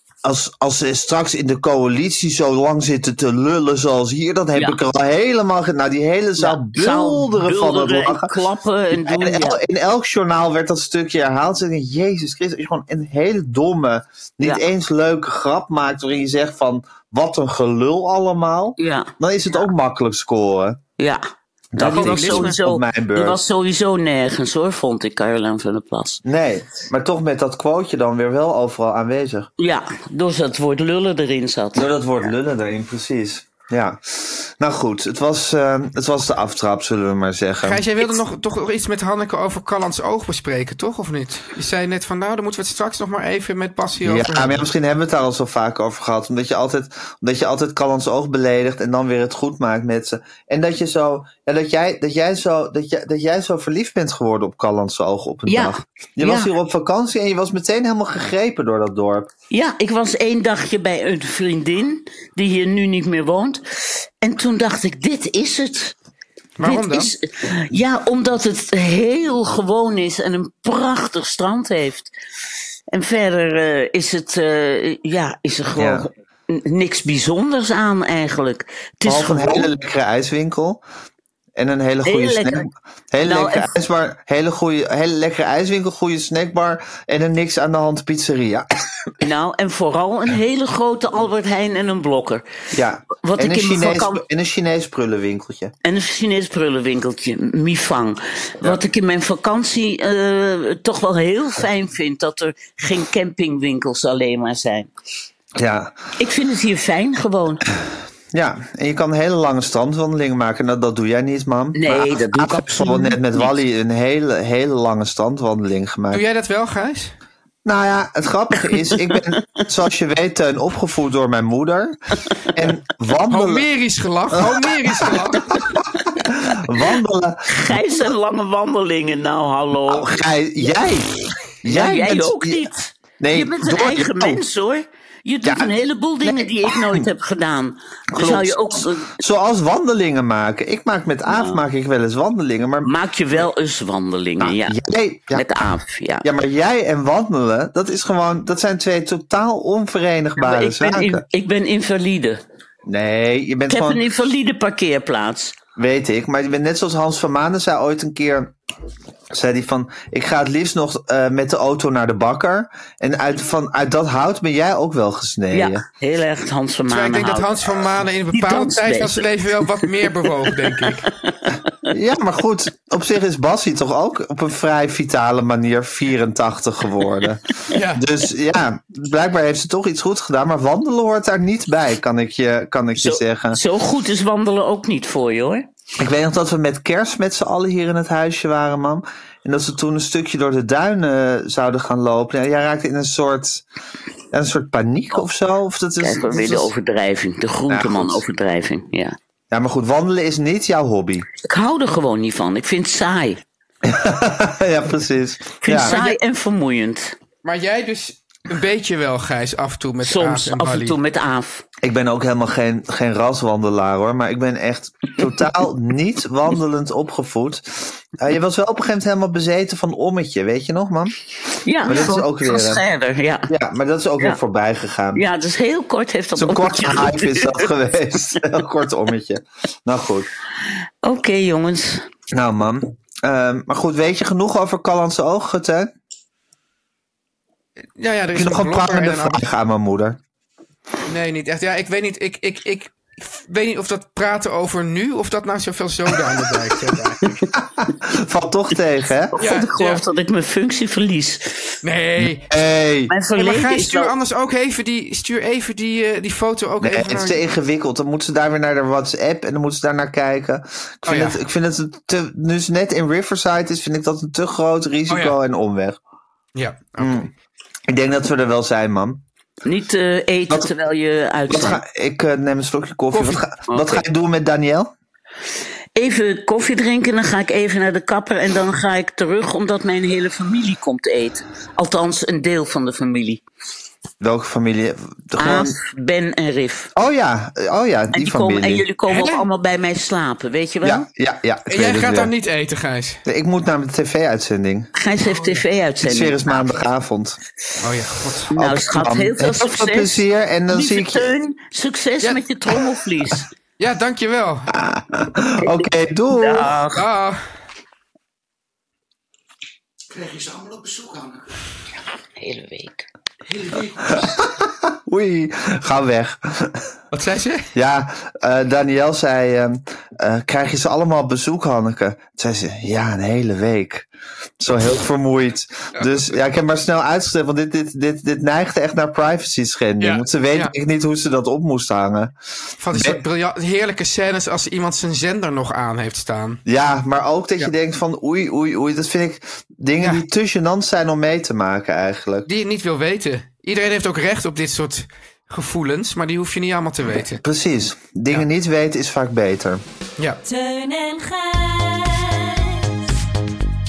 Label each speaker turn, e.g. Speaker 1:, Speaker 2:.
Speaker 1: als, als ze straks in de coalitie zo lang zitten te lullen zoals hier, dan heb
Speaker 2: Ja.
Speaker 1: ik er al helemaal. ge- Nou, die hele zaal bulderen van het
Speaker 2: bulderen en
Speaker 1: lachen.
Speaker 2: klappen en doen.
Speaker 1: En el-
Speaker 2: ja.
Speaker 1: in elk journaal werd dat stukje herhaald. Ze denken, Jezus Christus, als je gewoon een hele domme, niet
Speaker 2: Ja.
Speaker 1: eens leuke grap maakt waarin je zegt van wat een gelul allemaal,
Speaker 2: Ja,
Speaker 1: dan is het ook makkelijk scoren.
Speaker 2: ja.
Speaker 1: Dat
Speaker 2: die,
Speaker 1: is
Speaker 2: was
Speaker 1: niet op
Speaker 2: sowieso,
Speaker 1: mijn beurt.
Speaker 2: die was sowieso nergens hoor, vond ik, Caroline van der Plas.
Speaker 1: Nee, maar toch met dat quoteje dan weer wel overal aanwezig.
Speaker 2: Ja, doordat het woord lullen erin zat.
Speaker 1: Door dat woord lullen erin, precies. Ja, nou goed, het was, eh, het was de aftrap, zullen we maar zeggen.
Speaker 3: Gijs, jij wilde nog, toch nog iets met Hanneke over Callans oog bespreken, toch? Of niet? Je zei net van, nou, dan moeten we het straks nog maar even met Bas hierover
Speaker 1: Ja, maar ja, misschien hebben we het daar al zo vaak over gehad. Omdat je altijd, omdat je altijd Callans oog beledigt en dan weer het goed maakt met ze. En dat je zo, ja, dat jij, dat jij zo, dat jij, dat jij zo verliefd bent geworden op Callans oog op een
Speaker 2: Ja.
Speaker 1: dag. Je
Speaker 2: Ja.
Speaker 1: was hier op vakantie en je was meteen helemaal gegrepen door dat dorp.
Speaker 2: Ja, ik was één dagje bij een vriendin die hier nu niet meer woont. En toen dacht ik, dit is het.
Speaker 3: Waarom
Speaker 2: Dit
Speaker 3: dan?
Speaker 2: is- ja, omdat het heel gewoon is en een prachtig strand heeft. En verder eh, is, het, eh, ja, is er gewoon n- niks bijzonders aan eigenlijk. Het is
Speaker 1: Behalve een
Speaker 2: gewoon...
Speaker 1: hele lekkere ijswinkel. En een hele goede
Speaker 2: Hele
Speaker 1: snack.
Speaker 2: lekkere-
Speaker 1: Hele,
Speaker 2: Nou,
Speaker 1: lekkere
Speaker 2: en-
Speaker 1: ijsbar, hele, goede, hele lekkere ijswinkel, goede snackbar. En een niks aan de hand pizzeria.
Speaker 2: Nou, en vooral een hele grote Albert Heijn en een blokker.
Speaker 1: ja.
Speaker 2: Wat
Speaker 1: en,
Speaker 2: ik
Speaker 1: een
Speaker 2: in mijn
Speaker 1: Chinees,
Speaker 2: vakan-
Speaker 1: en een Chinees prullenwinkeltje.
Speaker 2: En een Chinees prullenwinkeltje, Mifang. Wat ik in mijn vakantie eh, toch wel heel fijn vind, dat er geen campingwinkels alleen maar zijn.
Speaker 1: Ja.
Speaker 2: Ik vind het hier fijn gewoon.
Speaker 1: Ja, en je kan hele lange strandwandelingen maken. Nou, dat doe jij niet, mam.
Speaker 2: Nee,
Speaker 1: Maar
Speaker 2: dat doe ik
Speaker 1: Aaf heeft wel
Speaker 2: absoluut
Speaker 1: net met
Speaker 2: niet.
Speaker 1: Wally een hele, hele lange strandwandeling gemaakt.
Speaker 3: Doe jij dat wel, Gijs?
Speaker 1: Nou ja, het grappige is, ik ben, zoals je weet, Teun, opgevoed door mijn moeder. En wandelen,
Speaker 3: Homerisch gelach, Homerisch gelach.
Speaker 1: wandelen.
Speaker 2: Gijs en lange wandelingen, nou hallo. Nou,
Speaker 1: Gij, Oh, jij,
Speaker 2: jij
Speaker 1: bent-
Speaker 2: ook niet.
Speaker 1: Nee,
Speaker 2: je bent een
Speaker 1: door
Speaker 2: eigen
Speaker 1: jou.
Speaker 2: mens hoor. Je doet
Speaker 1: Ja,
Speaker 2: een heleboel dingen die ik nooit heb gedaan.
Speaker 1: Klopt.
Speaker 2: Zou je ook, eh,
Speaker 1: Zoals wandelingen maken. Ik maak met Aaf maak ik wel eens wandelingen, maar
Speaker 2: maak je wel eens wandelingen, ja.
Speaker 1: jij, Ah, ja,
Speaker 2: Met Aaf, ja.
Speaker 1: ja, maar jij en wandelen, dat is gewoon, dat zijn twee totaal onverenigbare
Speaker 2: Maar ik, ben
Speaker 1: zaken.
Speaker 2: in- ik ben invalide.
Speaker 1: Nee, je bent
Speaker 2: Ik heb
Speaker 1: gewoon.
Speaker 2: een invalide parkeerplaats.
Speaker 1: Weet ik, maar net zoals Hans van Manen zei ooit een keer, zei hij van, ik ga het liefst nog eh, met de auto naar de bakker. En uit, van, uit dat hout ben jij ook wel gesneden.
Speaker 2: Ja, heel erg Hans van
Speaker 3: Terwijl
Speaker 2: Manen
Speaker 1: nou,
Speaker 3: ik denk dat
Speaker 2: houden.
Speaker 3: Hans van Manen in een
Speaker 2: Die
Speaker 3: bepaalde
Speaker 2: danst
Speaker 3: tijd van
Speaker 2: beter.
Speaker 3: zijn leven wel wat meer bewoog, denk ik.
Speaker 1: Ja, maar goed, op zich is Bassie toch ook op een vrij vitale manier 84 geworden.
Speaker 3: Ja.
Speaker 1: Dus ja, blijkbaar heeft ze toch iets goed gedaan. Maar wandelen hoort daar niet bij, kan ik je, kan ik je zeggen.
Speaker 2: Zo goed is wandelen ook niet voor je hoor.
Speaker 1: Ik weet nog dat we met kerst met z'n allen hier in het huisje waren, mam. En dat ze toen een stukje door de duinen zouden gaan lopen. Ja, jij raakte in een soort, een soort paniek of zo. Of dat is,
Speaker 2: Kijk, maar
Speaker 1: dat
Speaker 2: weer de
Speaker 1: is-
Speaker 2: overdrijving. De groenteman overdrijving, ja.
Speaker 1: ja, maar goed, wandelen is niet jouw hobby.
Speaker 2: Ik hou er gewoon niet van. Ik vind het saai. Ik
Speaker 1: ja, precies.
Speaker 2: vind het
Speaker 1: Ja.
Speaker 2: saai en vermoeiend.
Speaker 3: Maar jij dus een beetje wel, Gijs, af en toe met Aaf
Speaker 2: Soms
Speaker 3: en
Speaker 2: af en
Speaker 3: Wally.
Speaker 2: toe met Aaf.
Speaker 1: Ik ben ook helemaal geen, geen raswandelaar hoor, maar ik ben echt totaal niet wandelend opgevoed. Eh, je was wel op een gegeven moment helemaal bezeten van ommetje, weet je nog, man?
Speaker 2: Ja,
Speaker 1: Maar dat is
Speaker 2: van-
Speaker 1: ook weer,
Speaker 2: van
Speaker 1: hè?
Speaker 2: Scherder, ja.
Speaker 1: Ja, maar dat is ook
Speaker 2: Ja.
Speaker 1: weer voorbij gegaan.
Speaker 2: Ja, dus heel kort heeft dat
Speaker 1: Zo'n
Speaker 2: ook
Speaker 1: kort
Speaker 2: een keer
Speaker 1: hype is dat
Speaker 2: geduurd.
Speaker 1: geweest. Heel kort ommetje. Nou goed.
Speaker 2: Oké, jongens.
Speaker 1: Nou, man. Ehm, maar goed, weet je genoeg over Callandse ogen, Teun? Heb
Speaker 3: Ja, ja, er is
Speaker 1: je nog een
Speaker 3: blogger en
Speaker 1: prangende
Speaker 3: een ander-
Speaker 1: vraag aan mijn moeder?
Speaker 3: Nee, niet echt. Ja, ik weet niet. Ik, ik, ik, ik weet niet of dat praten over nu, of dat nou zoveel zoden aan de dijk zet. eigenlijk.
Speaker 1: Valt toch tegen, hè?
Speaker 3: Ja,
Speaker 2: ik geloof
Speaker 3: ja.
Speaker 2: dat ik mijn functie verlies.
Speaker 3: Nee.
Speaker 1: Hey.
Speaker 2: Mijn
Speaker 3: Hey, maar
Speaker 2: verleden
Speaker 3: Gijs,
Speaker 2: is wel-
Speaker 3: stuur anders ook even die, stuur even die, eh, die foto ook
Speaker 1: Nee,
Speaker 3: even
Speaker 1: het is
Speaker 3: naar-
Speaker 1: te ingewikkeld. Dan moeten ze daar weer naar de WhatsApp en dan moeten ze daar naar kijken. Ik vind,
Speaker 3: Oh ja.
Speaker 1: het, ik vind het een te, nu ze net in Riverside is, vind ik dat een te groot risico
Speaker 3: Oh ja.
Speaker 1: en omweg.
Speaker 3: Ja,
Speaker 1: Mm,
Speaker 3: oké.
Speaker 1: Ik denk dat we er wel zijn, man.
Speaker 2: Niet eh, eten
Speaker 1: Wat-
Speaker 2: terwijl je
Speaker 1: Wat
Speaker 2: uitstaat.
Speaker 1: ga, ik eh, neem een slokje koffie.
Speaker 3: Koffie.
Speaker 1: Wat, ga, wat ga je doen met Daniel?
Speaker 2: Even koffie drinken, dan ga ik even naar de kapper en dan ga ik terug omdat mijn hele familie komt eten. Althans, een deel van de familie.
Speaker 1: Welke familie? De
Speaker 3: Ah,
Speaker 2: Aaf,
Speaker 1: gewoon-
Speaker 2: Ben en Rif.
Speaker 1: Oh ja, oh ja, die,
Speaker 2: En,
Speaker 1: familie.
Speaker 2: die komen, en jullie komen ook
Speaker 3: Hè?
Speaker 2: allemaal bij mij slapen, weet je wel?
Speaker 1: ja, ja, ja. ik
Speaker 3: En
Speaker 1: weet
Speaker 3: jij
Speaker 1: het
Speaker 3: gaat
Speaker 1: weer.
Speaker 3: dan niet eten, Gijs.
Speaker 1: Nee, Ik moet naar de tv-uitzending.
Speaker 2: Gijs heeft
Speaker 1: Het weer
Speaker 2: tv-uitzending.
Speaker 1: is maandagavond.
Speaker 3: Oh ja, god.
Speaker 2: Nou,
Speaker 1: Ook,
Speaker 2: schat,
Speaker 1: man.
Speaker 2: heel veel
Speaker 1: veel
Speaker 2: succes.
Speaker 1: plezier en dan
Speaker 2: Lieve
Speaker 1: zie ik je.
Speaker 2: Teun, succes
Speaker 3: Ja.
Speaker 2: met je trommelvlies.
Speaker 3: Ja, dankjewel. Ah.
Speaker 1: Oké, doei.
Speaker 2: Dag.
Speaker 3: Dag.
Speaker 2: Hele week.
Speaker 1: Oei, ga weg.
Speaker 3: Wat zei ze?
Speaker 1: Ja, eh Daniel zei, ehm, eh, krijg je ze allemaal op bezoek, Hanneke? Toen zei ze, ja, een hele week. Zo heel vermoeid. Dus ja, ik heb maar snel uitgesteld, want dit, dit, dit, dit neigde echt naar privacy schending.
Speaker 3: Ja,
Speaker 1: want ze weet
Speaker 3: ja.
Speaker 1: echt niet hoe ze dat op moest hangen.
Speaker 3: Van die soort briljant, heerlijke scènes als iemand zijn zender nog aan heeft staan.
Speaker 1: Ja, maar ook dat
Speaker 3: Ja.
Speaker 1: je denkt van oei, oei, oei. Dat vind ik dingen
Speaker 3: Ja.
Speaker 1: die te gênant zijn om mee te maken eigenlijk.
Speaker 3: Die je niet wil weten. Iedereen heeft ook recht op dit soort gevoelens, maar die hoef je niet allemaal te weten.
Speaker 1: Precies. Dingen
Speaker 3: Ja.
Speaker 1: niet weten is vaak beter.
Speaker 3: Ja.
Speaker 4: Teun en Gijs.